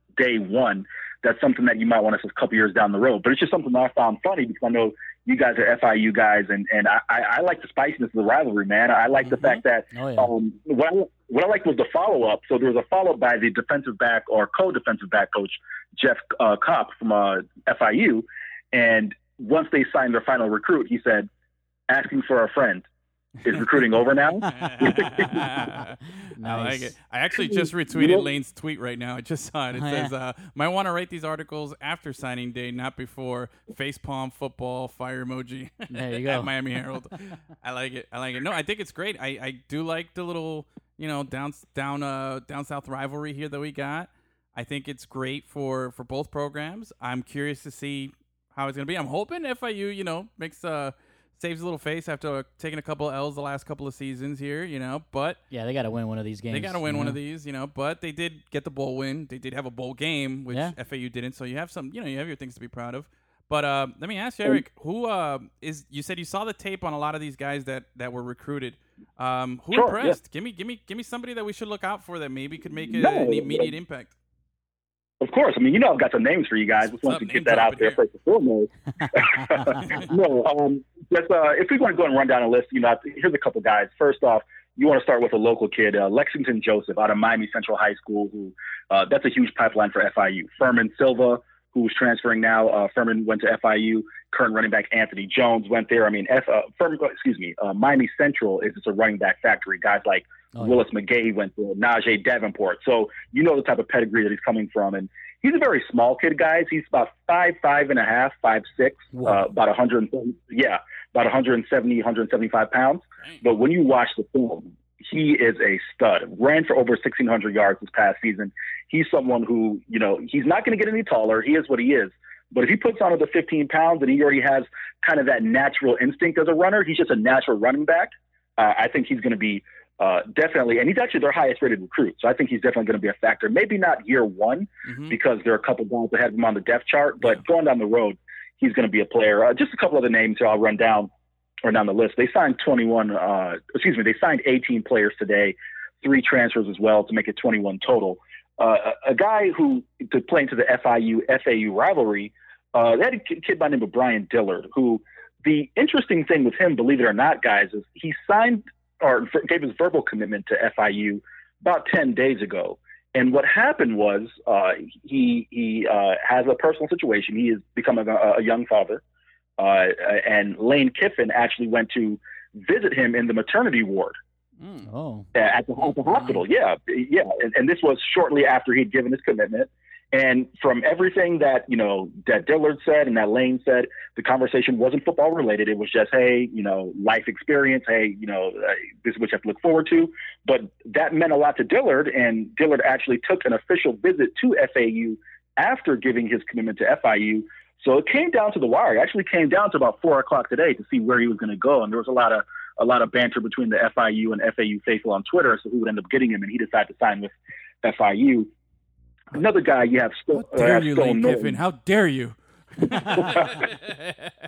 day one. That's something that you might want to a couple years down the road. But it's just something that I found funny because I know you guys are FIU guys, and, and I, I like the spiciness of the rivalry, man. I like the Mhm. fact that Oh yeah. um, what I, what I liked was the follow up. So there was a follow up by the defensive back or co defensive back coach Jeff uh, Kopp from uh, FIU, and once they signed their final recruit, he said, "Asking for a friend is recruiting over now." I like it. I actually just retweeted Lane's tweet right now. I just saw it. It Oh, yeah. says, uh, "Might want to write these articles after signing day, not before." Facepalm football fire emoji. There you at go. Miami Herald. I like it. I like it. No, I think it's great. I, I do like the little you know down down uh down south rivalry here that we got. I think it's great for for both programs. I'm curious to see how it's gonna be. I'm hoping FIU you know makes uh saves a little face after taking a couple of L's the last couple of seasons here. You know, but Yeah, they got to win one of these games. they got to win one know? of these, you know. But they did get the bowl win. They did have a bowl game, which Yeah. FAU didn't. So you have some, you know, you have your things to be proud of. But uh, let me ask you, Eric, who uh, is? You said you saw the tape on a lot of these guys that that were recruited. Um, who Sure, impressed? Give me, give me, give me somebody that we should look out for that maybe could make a, No, an immediate impact. Of course, I mean you know I've got some names for you guys. Just What's want to up? get that out dropping there first and foremost. no, um, just uh, if we want to go and run down a list, you know, here's a couple guys. First off, you want to start with a local kid, uh, Lexington Joseph, out of Miami Central High School. Who uh, that's a huge pipeline for FIU. Furman Silva, who's transferring now. Uh, Furman went to FIU. Current running back Anthony Jones went there. I mean, F, uh, Furman, excuse me, uh, Miami Central is just a running back factory. Guys like Oh, yeah. Willis McGahee went there, Najeh Davenport. So you know the type of pedigree that he's coming from, and he's a very small kid, guys. He's about five, five and a half, five six, Wow. uh, about 130, yeah, about 170, 175 pounds. Dang. But when you watch the film, he is a stud. Ran for over 1,600 yards this past season. He's someone who, you know, he's not going to get any taller. He is what he is. But if he puts on the 15 pounds and he already has kind of that natural instinct as a runner, he's just a natural running back. Uh, I think he's going to be uh, definitely, and he's actually their highest rated recruit. So I think he's definitely going to be a factor. Maybe not year one Mhm. because there are a couple guys that have him on the depth chart, but Yeah. going down the road, he's going to be a player. Uh, just a couple other names here I'll run down or down the list. They signed 21, uh, excuse me, they signed 18 players today, three transfers as well to make it 21 total. Uh, a a guy who to play into the FIU FAU rivalry, uh, they had a kid by the name of Brian Dillard, who the interesting thing with him, believe it or not, guys, is he signed or gave his verbal commitment to FIU about 10 days ago. And what happened was uh, he he uh, has a personal situation. He is becoming a, a young father, uh, and Lane Kiffin actually went to visit him in the maternity ward Mm. Oh, at the, at the hospital. Yeah, yeah. And, and this was shortly after he'd given his commitment. And from everything that you know that Dillard said and that Lane said, the conversation wasn't football related. It was just, hey, you know, life experience. Hey, you know, uh, this is what you have to look forward to. But that meant a lot to Dillard, and Dillard actually took an official visit to FAU after giving his commitment to FIU. So it came down to the wire. It actually came down to about four o'clock today to see where he was going to go, and there was a lot of a lot of banter between the FIU and FAU faithful on Twitter. So who would end up getting him, and he decided to sign with FIU. Another guy you have How still dare uh, you, Lane Norton. Kiffin? How dare you? no,